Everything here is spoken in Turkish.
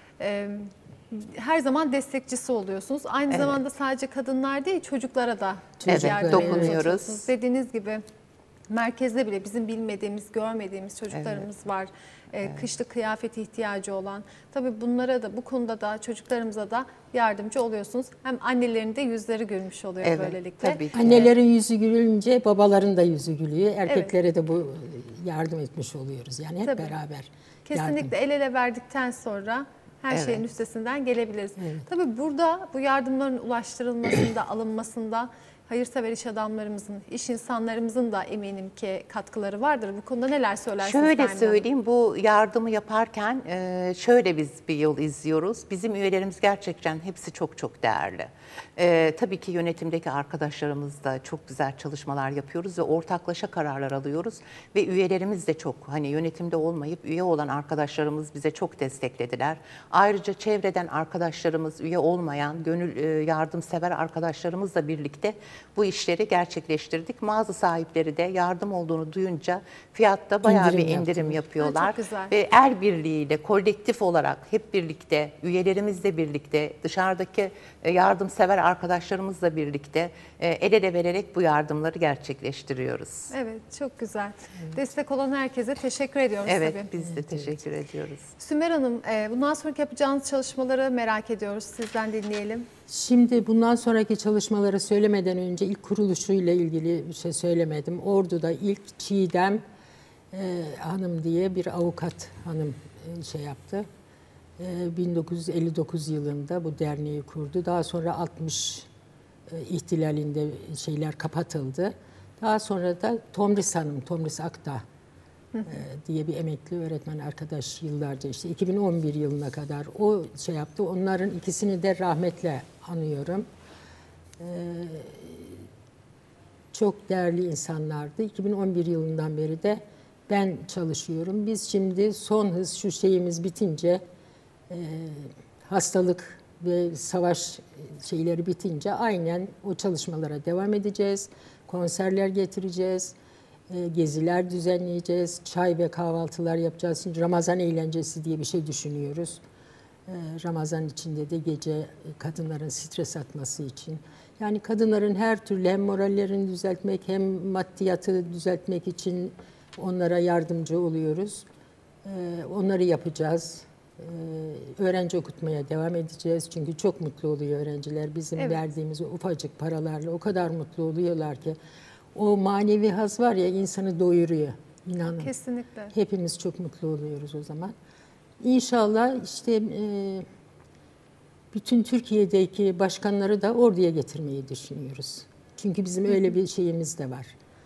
e, her zaman destekçisi oluyorsunuz. Aynı zamanda sadece kadınlar değil çocuklara da Evet, dokunuyoruz. Dediğiniz gibi merkezde bile bizim bilmediğimiz, görmediğimiz çocuklarımız var. E, kışlık kıyafet ihtiyacı olan. Tabii bunlara da bu konuda da çocuklarımıza da yardımcı oluyorsunuz. Hem annelerin de yüzleri gülmüş oluyor Evet, böylelikle. tabii ki. Annelerin yüzü gülünce babaların da yüzü gülüyor. Erkeklere de bu yardım etmiş oluyoruz. Yani hep Tabii. beraber. Kesinlikle el ele verdikten sonra her Evet. şeyin üstesinden gelebiliriz. Tabii burada bu yardımların ulaştırılmasında, alınmasında hayırsever iş adamlarımızın, iş insanlarımızın da eminim ki katkıları vardır. Bu konuda neler söylersiniz? Şöyle söyleyeyim bu yardımı yaparken şöyle biz bir yol izliyoruz. Bizim üyelerimiz gerçekten hepsi çok çok değerli. E, tabii ki yönetimdeki arkadaşlarımız da çok güzel çalışmalar yapıyoruz ve ortaklaşa kararlar alıyoruz. Ve üyelerimiz de çok hani yönetimde olmayıp üye olan arkadaşlarımız bize çok desteklediler. Ayrıca çevreden arkadaşlarımız, üye olmayan, gönül e, yardımsever arkadaşlarımızla birlikte bu işleri gerçekleştirdik. Mağaza sahipleri de yardım olduğunu duyunca fiyatta bayağı İndirim bir indirim yapıyorlar. Ha, çok güzel. Ve el birliğiyle, kolektif olarak hep birlikte, üyelerimizle birlikte, dışarıdaki e, yardımsever arkadaşlarımızla birlikte e, el ele vererek bu yardımları gerçekleştiriyoruz. Evet, çok güzel. Destek olan herkese teşekkür ediyoruz Evet, tabii. biz de teşekkür ediyoruz. Sümer Hanım, e, bundan sonraki yapacağınız çalışmaları merak ediyoruz. Sizden dinleyelim. Şimdi bundan sonraki çalışmaları söylemeden önce ilk kuruluşuyla ilgili bir şey söylemedim. Ordu'da ilk Çiğdem e, Hanım diye bir avukat hanım e, şey yaptı. E, 1959 yılında bu derneği kurdu. Daha sonra 60 e, ihtilalinde şeyler kapatıldı. Daha sonra da Tomris Hanım, Tomris Akta e, diye bir emekli öğretmen arkadaş yıllarca işte 2011 yılına kadar o şey yaptı. Onların ikisini de rahmetle anıyorum. E, Çok değerli insanlardı. 2011 yılından beri de ben çalışıyorum. Biz şimdi son hız şu şeyimiz bitince e, hastalık ve savaş şeyleri bitince aynen o çalışmalara devam edeceğiz. Konserler getireceğiz. e, Geziler düzenleyeceğiz. Çay ve kahvaltılar yapacağız. Şimdi Ramazan eğlencesi diye bir şey düşünüyoruz. E, Ramazan içinde de gece kadınların stres atması için. Yani kadınların her türlü hem morallerini düzeltmek hem maddiyatı düzeltmek için onlara yardımcı oluyoruz. Ee, onları yapacağız. Ee, öğrenci okutmaya devam edeceğiz. Çünkü çok mutlu oluyor öğrenciler. Bizim Evet. verdiğimiz ufacık paralarla o kadar mutlu oluyorlar ki. O manevi haz var ya insanı doyuruyor. İnanın. Kesinlikle. Hepimiz çok mutlu oluyoruz o zaman. İnşallah işte e, bütün Türkiye'deki başkanları da orduya getirmeyi düşünüyoruz. Çünkü bizim öyle bir şeyimiz de var.